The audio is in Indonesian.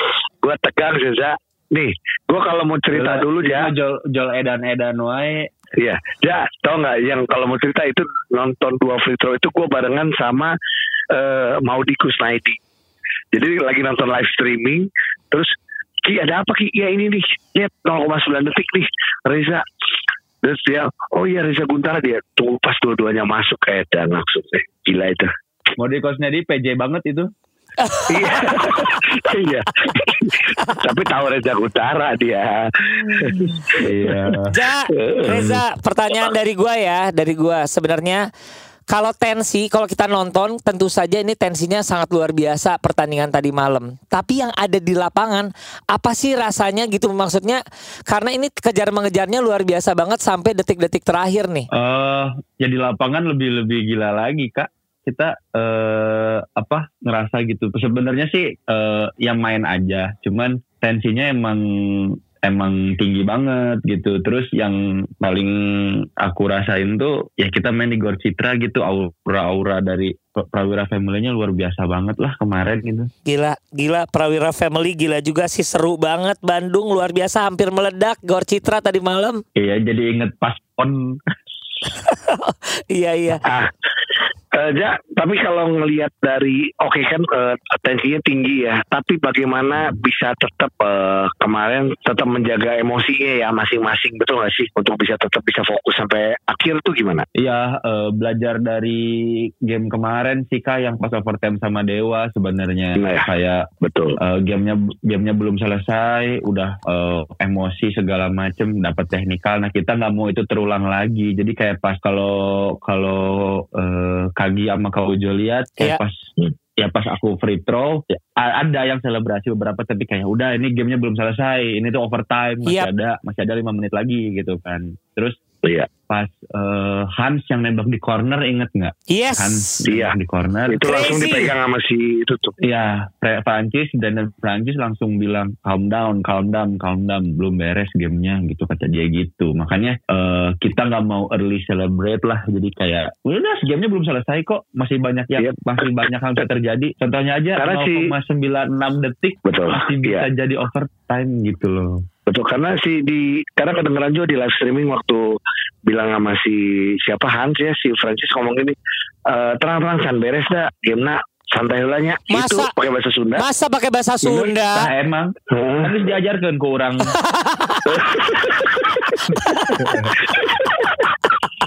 gue tegang Reza nih gue kalau mau cerita dulu ya Jol, jol edan edan wae. Iya, ya tau nggak yang kalau mau cerita itu nonton dua free throw itu gue barengan sama eh Maudi Kusnaidi. Jadi lagi nonton live streaming, terus Ki ada apa Ki? Ya ini nih, lihat 0,9 detik nih Reza. Terus dia, oh iya Reza Guntara dia tunggu pas dua-duanya masuk kayak dan langsung eh, gila itu. Mau di kosnya di PJ banget itu. Iya, iya. Tapi tahu Reza Guntara dia. Iya. Ja, Reza, pertanyaan dari gua ya, dari gua sebenarnya kalau tensi, kalau kita nonton tentu saja ini tensinya sangat luar biasa pertandingan tadi malam. Tapi yang ada di lapangan, apa sih rasanya gitu maksudnya? Karena ini kejar mengejarnya luar biasa banget sampai detik-detik terakhir nih. Eh, ya di lapangan lebih lebih gila lagi kak. Kita eh apa ngerasa gitu. Sebenarnya sih eh yang main aja. Cuman tensinya emang emang tinggi banget gitu. Terus yang paling aku rasain tuh ya kita main di Gor Citra gitu aura-aura dari Prawira Family-nya luar biasa banget lah kemarin gitu. Gila, gila Prawira Family gila juga sih seru banget Bandung luar biasa hampir meledak Gor Citra tadi malam. Iya jadi inget pas pon Iya iya. Ah, eh, Ja, tapi kalau ngelihat dari oke kan eh, tensinya tinggi ya, tapi bagaimana bisa tetap eh, kemarin tetap menjaga emosinya ya masing-masing betul nggak sih untuk bisa tetap bisa fokus sampai akhir tuh gimana? Iya, eh, belajar dari game kemarin sih kak yang pas overtime sama Dewa sebenarnya Nah, ya. kayak Betul. eh, gamenya gamenya belum selesai, udah eh, emosi segala macem, dapat teknikal. Nah kita nggak mau itu terulang lagi. Jadi kayak pas kalau kalau eh, Kagi sama Kak Ujo lihat, Iya. kayak pas ya pas aku free throw ya, a- ada yang selebrasi beberapa tapi kayak udah ini gamenya belum selesai ini tuh overtime masih Yap. ada masih ada lima menit lagi gitu kan terus Iya. Pas eh, Hans yang nembak di corner inget nggak Yes. Hans Iya. di corner Itu langsung Crazy. dipegang sama si itu tuh. Iya, Prancis dan Prancis langsung bilang calm down, calm down, calm down, belum beres gamenya gitu kata dia gitu. Makanya eh, kita nggak mau early celebrate lah, jadi kayak udah gamenya belum selesai kok, masih banyak yang Yep. masih banyak yang bisa terjadi. Contohnya aja Karena si- 0,96 detik Betul. masih bisa Iya. jadi overtime gitu loh. Betul karena si di karena kedengeran juga di live streaming waktu bilang sama si siapa Hans ya si Francis ngomong gini "Eh, terang-terang san beres dah game santai ulanya itu Masa- pakai bahasa Sunda Masa pakai bahasa Nah Sunda? emang Heeh. harus diajarkan ke orang.